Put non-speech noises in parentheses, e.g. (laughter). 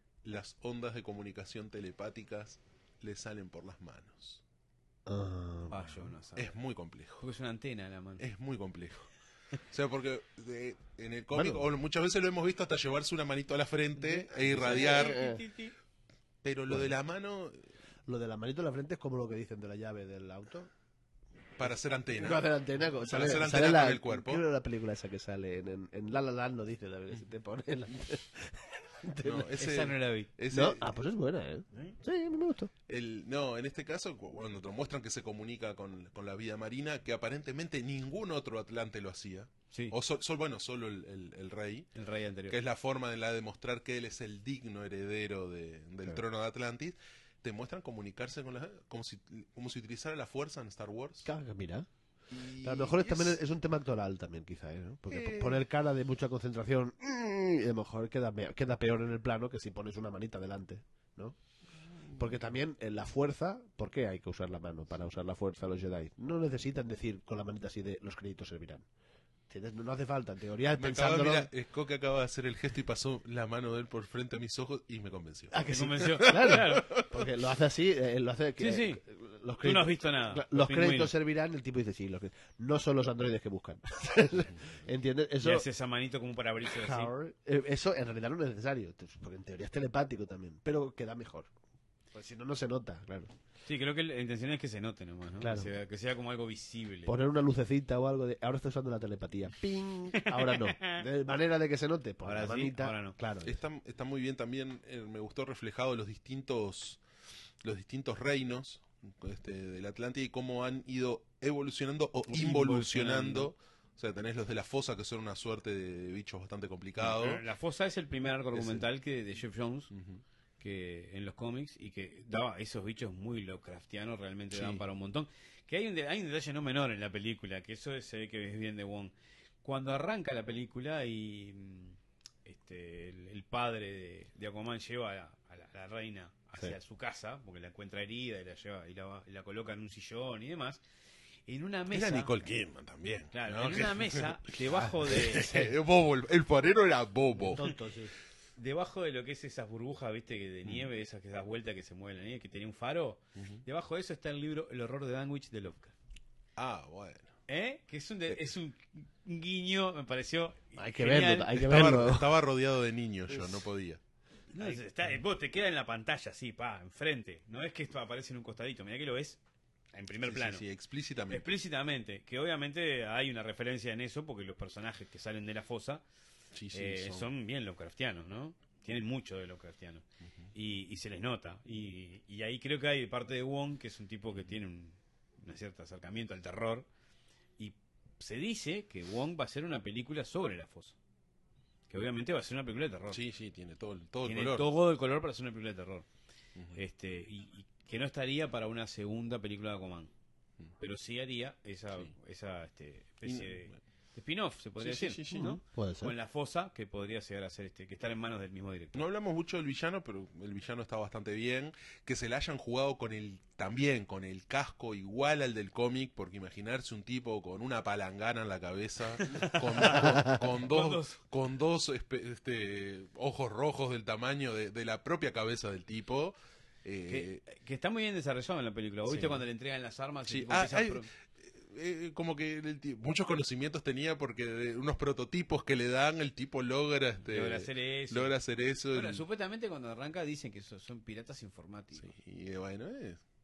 las ondas de comunicación telepáticas le salen por las manos. Ah, Ah, yo no sabía. Es muy complejo. Porque es una antena la mano. Es muy complejo. O sea, porque de- en el cómic, Bueno. o muchas veces lo hemos visto hasta llevarse una manito a la frente e irradiar. Eh, Pero lo de la mano Lo de la manito en la frente es como lo que dicen de la llave del auto. para hacer antena. No hacer antena, co- sale, hacer sale antena la, con el cuerpo. Mm. creo que la película esa que sale en, en, en La La Land lo dice también, que se te pone la antena. No, ese- Esa no la vi. ese- No, ah, pues es buena, ¿eh? Sí, a mí me gustó. el- no, en este caso, cu- cuando te muestran que se comunica con, con la vida marina, que aparentemente ningún otro Atlante lo hacía. Sí, O sol- sol- bueno, solo el, el- el rey, el rey anterior. que es la forma de la demostrar que él es el digno heredero de- del Claro. trono de Atlantis. Te muestran comunicarse con la, como si, como si utilizara la fuerza en Star Wars. Caga, mira. Y A lo mejor es, es- también es un tema actoral también, quizá, ¿eh? ¿no? Porque po- Eh. poner cara de mucha concentración mm, y a lo mejor queda, me- queda peor en el plano que si pones una manita delante, ¿no? Porque también en la fuerza, ¿por qué hay que usar la mano para usar la fuerza los Jedi? No necesitan decir con la manita así de los créditos servirán. ¿Entiendes? No, no hace falta, en teoría, Me acaba, pensándolo... mira, eh, Coque acaba de hacer el gesto y pasó la mano de él por frente a mis ojos y me convenció. Ah, que Me sí. convenció. Claro, Claro. Porque lo hace así, eh, lo hace... que- Sí, sí. Los Tú no créditos- has visto nada. Cla- Los pingüinos. créditos servirán, el tipo dice, sí, los créditos. no son los androides que buscan. (laughs) ¿Entiendes? Eso, Y hace esa manito como para abrirse así. Power, eh, Eso en realidad no es necesario, te- porque en teoría es telepático también, pero queda mejor. Pues si no, no se nota, claro. Sí, creo que la intención es que se note nomás, ¿no? Claro. Que, sea, que sea como algo visible. Poner una lucecita o algo de. Ahora está usando la telepatía. ¡Ping! Ahora (laughs) no. De manera de que se note. Por Ahora la sí, manita. ahora no. Este- Claro. Está, está muy bien también, eh, me gustó reflejado los distintos, los distintos reinos este, del Atlántico y cómo han ido evolucionando o involucionando. Involucionando. O sea, tenés los de la fosa que son una suerte de bichos bastante complicados. Pero La fosa es el primer arco Ese. argumental que de Jeff Jones Ujú. que en los cómics y que daba esos bichos muy Lovecraftianos, realmente Sí. daban para un montón. Que hay un, de- hay un detalle no menor en la película, que eso se ve que es bien de Wong. Cuando arranca la película y mm, este, el, el padre de, de Aquaman lleva a la, a la- a la reina hacia su casa, porque la encuentra herida y la lleva y la, va- y la coloca en un sillón y demás, en una mesa... Era Nicole Kidman también. Claro, ¿no? en Que- (laughs) una mesa debajo de... Eh, bobo, el- el farero era bobo. Tonto, sí. debajo de lo que es esas burbujas, viste, que de Mm. nieve, esas que das vuelta que se mueve la nieve, que tenía un faro, Ujú. debajo de eso está el libro El horror de Danwich de Lovecraft. Ah, bueno. ¿Eh? Que es un, de- es un guiño, me pareció. Hay que genial. verlo, hay que Estaba, verlo. estaba rodeado de niños yo, no podía. No, es- está- vos te queda en la pantalla, así, pa, enfrente. No es que esto aparece en un costadito, mirá que lo ves en primer Sí, sí, plano. sí, explícitamente. Explícitamente, que obviamente hay una referencia en eso, porque los personajes que salen de la fosa Sí, sí, eh, son bien Lovecraftianos, ¿no? tienen mucho de los cristianos. y, y se les nota. Y, y ahí creo que hay parte de Wong, que es un tipo que tiene un, un cierto acercamiento al terror. Y se dice que Wong va a hacer una película sobre la fosa. Que obviamente va a ser una película de terror. Sí, sí, tiene todo, el- todo el tiene color. todo el color para hacer una película de terror. Ujú. este y, y que no estaría para una segunda película de Aquaman. Pero sí haría esa, Mm. Sí. esa este, especie Y- de, de spin-off, se podría Sí, sí, decir. sí, sí. ¿no? Puede ser. Con la fosa que podría llegar a ser este, que estar en manos del mismo director. No hablamos mucho del villano, pero el villano está bastante bien. Que se la hayan jugado con el también, con el casco igual al del cómic, porque imaginarse un tipo con una palangana en la cabeza, (laughs) con, con- con Con dos, dos. con dos espe- este, ojos rojos del tamaño de, de la propia cabeza del tipo. eh, Que, que está muy bien desarrollado en la película. ¿Viste sí. cuando le entregan las armas? y Sí, el tipo ah, empieza a hay- pro- eh, como que el ti- muchos conocimientos tenía porque de unos prototipos que le dan el tipo logra este, Logra hacer eso. logra hacer eso, Ahora, el- supuestamente cuando arranca dicen que so- son piratas informáticos. sí, y bueno eh,